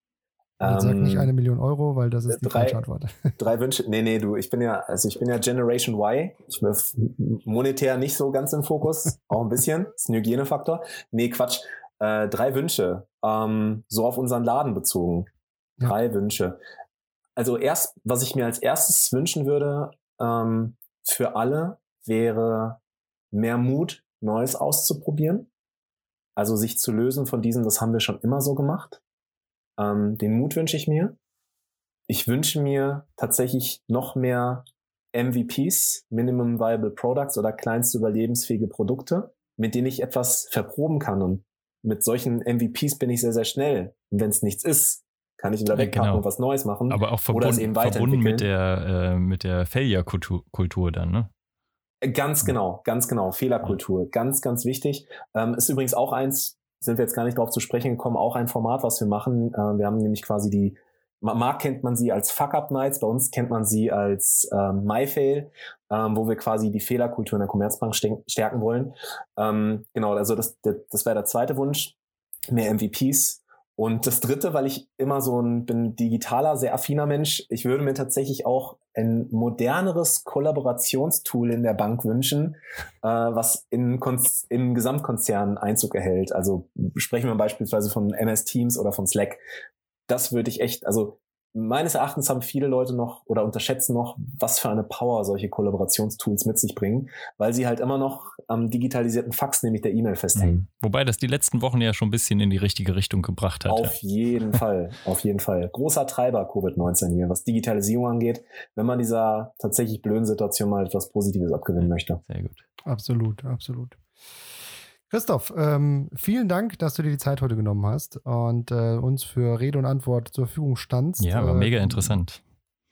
Ähm, sag nicht ähm, eine Million Euro, weil das ist die drei, falsche Antwort. Drei Wünsche. Nee, nee, du, ich bin ja, also ich bin ja Generation Y. Ich bin monetär nicht so ganz im Fokus. auch ein bisschen. Das ist ein Hygienefaktor. Nee, Quatsch. Äh, drei Wünsche. Ähm, so auf unseren Laden bezogen. Drei ja. Wünsche. Also erst, was ich mir als erstes wünschen würde, ähm, für alle wäre mehr Mut, Neues auszuprobieren. Also sich zu lösen von diesem, das haben wir schon immer so gemacht. Ähm, den Mut wünsche ich mir. Ich wünsche mir tatsächlich noch mehr MVPs, Minimum Viable Products oder kleinste überlebensfähige Produkte, mit denen ich etwas verproben kann. Und mit solchen MVPs bin ich sehr, sehr schnell. Und wenn es nichts ist, kann ich wieder wegpacken genau. und was Neues machen. Aber auch verbunden, verbunden mit der, äh, mit der Failure-Kultur dann, ne? Ganz genau, ganz genau. Fehlerkultur, ganz, ganz wichtig. Ähm, ist übrigens auch eins, sind wir jetzt gar nicht darauf zu sprechen gekommen, auch ein Format, was wir machen. Äh, wir haben nämlich quasi die, Mark kennt man sie als Fuck-Up-Nights, bei uns kennt man sie als ähm, MyFail, ähm, wo wir quasi die Fehlerkultur in der Commerzbank stärken wollen. Ähm, genau, also das, das, das wäre der zweite Wunsch. Mehr MVPs, und das dritte, weil ich immer so ein bin digitaler, sehr affiner Mensch, ich würde mir tatsächlich auch ein moderneres Kollaborationstool in der Bank wünschen, äh, was in im Gesamtkonzern Einzug erhält. Also sprechen wir beispielsweise von MS Teams oder von Slack. Das würde ich echt, also meines Erachtens haben viele Leute noch oder unterschätzen noch, was für eine Power solche Kollaborationstools mit sich bringen, weil sie halt immer noch am digitalisierten Fax, nämlich der E-Mail festhängen. Mhm. Wobei das die letzten Wochen ja schon ein bisschen in die richtige Richtung gebracht hat. Auf jeden Fall, auf jeden Fall. Großer Treiber Covid-19 hier, was Digitalisierung angeht, wenn man dieser tatsächlich blöden Situation mal etwas Positives abgewinnen möchte. Sehr gut. Absolut, absolut. Christoph, ähm, vielen Dank, dass du dir die Zeit heute genommen hast und äh, uns für Rede und Antwort zur Verfügung standst. Ja, war äh, mega interessant.